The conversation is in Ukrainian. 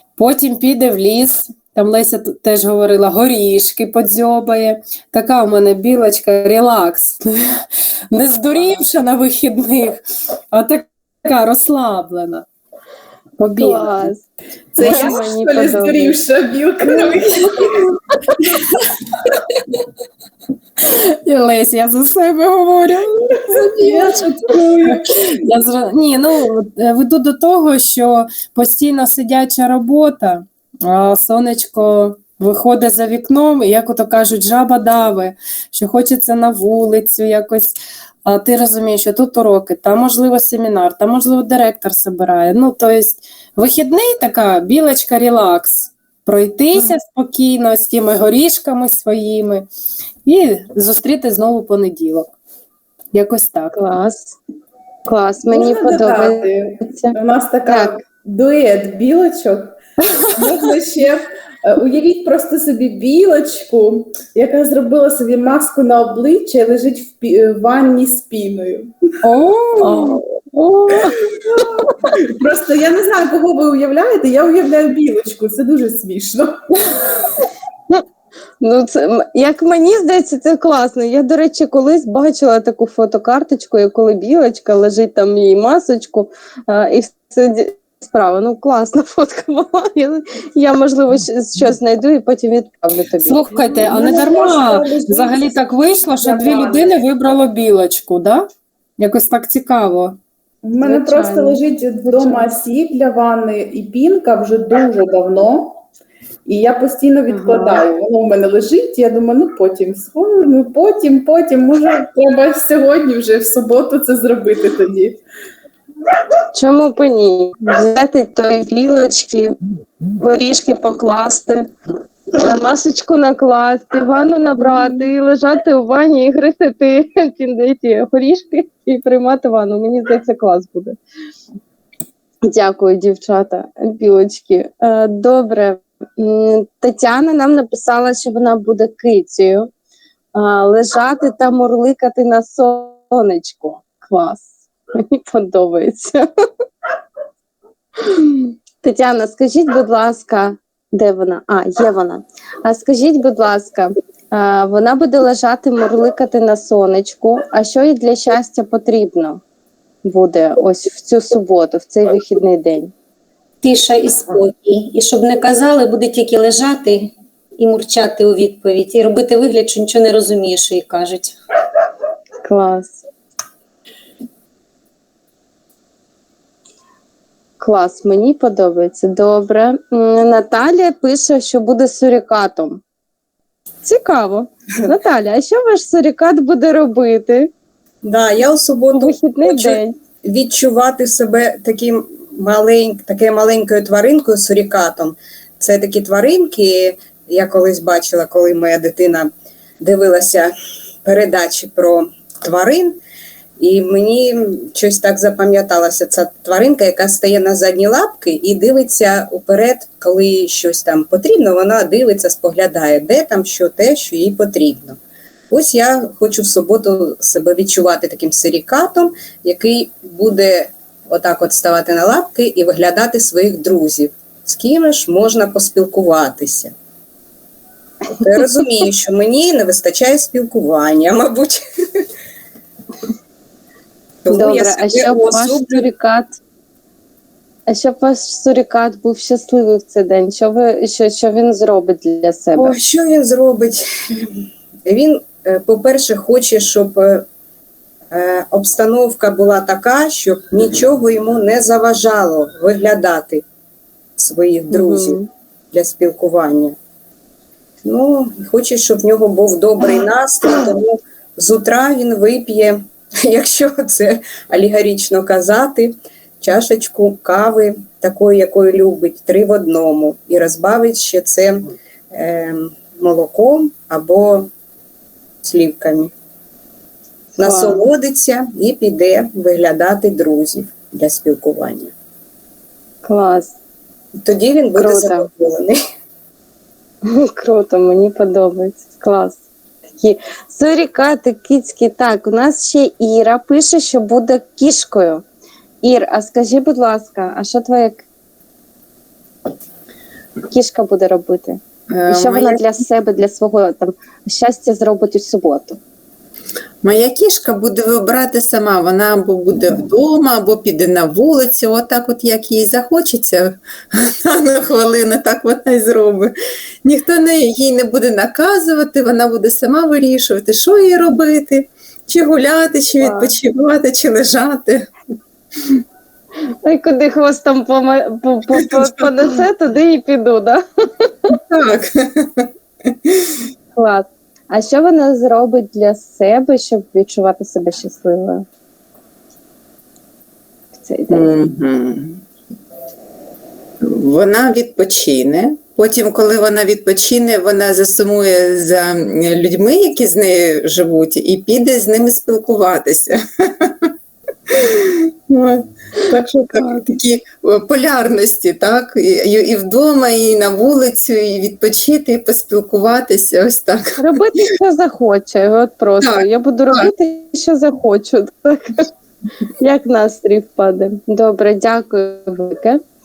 потім піде в ліс. Там Леся теж говорила, горішки подзьобає. Така у мене білочка, релакс. Не здурівша на вихідних, а така розслаблена. Побігла. Клас. Це я мені що здурівша білка Лесь, я за себе говорю. Я. Я зра... Ні, ну е, веду до того, що постійно сидяча робота, а сонечко виходить за вікном, і як ото кажуть, жаба дави, що хочеться на вулицю якось. А ти розумієш, що тут уроки, там можливо семінар, там можливо директор збирає. Ну, тобто, вихідний така білочка релакс. Пройтися спокійно з тими горішками своїми і зустріти знову понеділок. Якось так. Клас. Клас, мені Можна подобається. додати? У нас така Так. дует білочок. Можна ще уявіть просто собі білочку, яка зробила собі маску на обличчя і лежить в, пі- е, в ванні з піною. Просто я не знаю, кого ви уявляєте. Я уявляю білочку. Це дуже смішно. Ну, це як мені здається, це класно. Я, до речі, колись бачила таку фотокарточку, коли білочка лежить там її масочку, а, і все справа. Ну, класна фотка була. Я, я можливо, щось знайду і потім відправлю тобі. Слухайте, а не дарма взагалі так вийшло, що дві людини вибрало білочку, да? Якось так цікаво. В мене Звичайно. просто лежить вдома сіль для ванни і пінка вже дуже давно. І я постійно відкладаю. Воно в мене лежить, я думаю, ну потім схожу, ну потім, потім, може, треба сьогодні вже в суботу це зробити тоді. Чому б ні? Взяти тої білочки, горішки покласти, масочку накласти, ванну набрати, і лежати у ванні і гризти ті, горішки і приймати ванну. Мені здається, клас буде. Дякую, дівчата, білочки. Е, Добре. Тетяна нам написала, що вона буде кицею. Лежати та мурликати на сонечку. Клас. Мені подобається. Тетяна, скажіть, будь ласка, де вона? А, є вона. А скажіть, будь ласка, вона буде лежати, мурликати на сонечку. А що їй для щастя потрібно буде ось в цю суботу, в цей вихідний день? тиша і спокій. І щоб не казали, буде тільки лежати і мурчати у відповідь, і робити вигляд, що нічого не розумієш, що їй кажуть. Клас. Клас, мені подобається. Добре. М, Наталія пише, що буде сурікатом. Цікаво. Наталя, а що ваш сурікат буде робити Да, я у суботу вихідний хочу день? відчувати себе таким малень, такою маленькою тваринкою сурікатом. Це такі тваринки, я колись бачила, коли моя дитина дивилася передачі про тварин. І мені щось так запам'яталася ця тваринка, яка стає на задні лапки і дивиться уперед, коли щось там потрібно, вона дивиться, споглядає, де там що те, що їй потрібно. Ось я хочу в суботу себе відчувати таким сирікатом, який буде отак от ставати на лапки і виглядати своїх друзів. З ким ж можна поспілкуватися. Тобто я розумію, що мені не вистачає спілкування, мабуть. Тому я Добре, а себе щоб ваш сурікат. А щоб ваш сурікат був щасливий в цей день, що ви що, що він зробить для себе? О, що він зробить? Він, е, по-перше, хоче, щоб е, е, обстановка була така, щоб нічого йому не заважало виглядати своїх друзів для спілкування. Ну, хоче, щоб в нього був добрий настрій, тому з утра він вип'є, якщо це алегорічно казати, чашечку кави, такої, якою любить, три в одному, і розбавить ще це е, молоком або слівками. Насолодиться і піде виглядати друзів для спілкування. Клас. Тоді він буде Круто. задоволений. Круто, мені подобається. Клас. Такі сурікати, кицькі. Так, у нас ще Іра пише, що буде кішкою. Ір, а скажи, будь ласка, а що твоя кішка буде робити? Е, І що вона для себе, для свого там щастя зробить у суботу? Моя кішка буде вибирати сама. Вона або буде вдома, або піде на вулицю, отак, от як їй захочеться на хвилину, так вона і зробить. Ніхто не, їй не буде наказувати, вона буде сама вирішувати, що їй робити, чи гуляти, чи відпочивати, чи лежати. Ой, куди хвостом понесе, туди і піду, да? Так. Клас. А що вона зробить для себе, щоб відчувати себе щасливою? В цей день. Мгм. Вона відпочине. Потім, коли вона відпочине, вона засумує за людьми, які з нею живуть, і піде з ними спілкуватися. Так що так, такі полярності, так? І, і, і вдома, і на вулицю, і відпочити, і поспілкуватися. Ось так. Робити, що захоче. От просто. Так, Я буду робити, що захочу. Так. Як настрій впаде. Добре, дякую велике.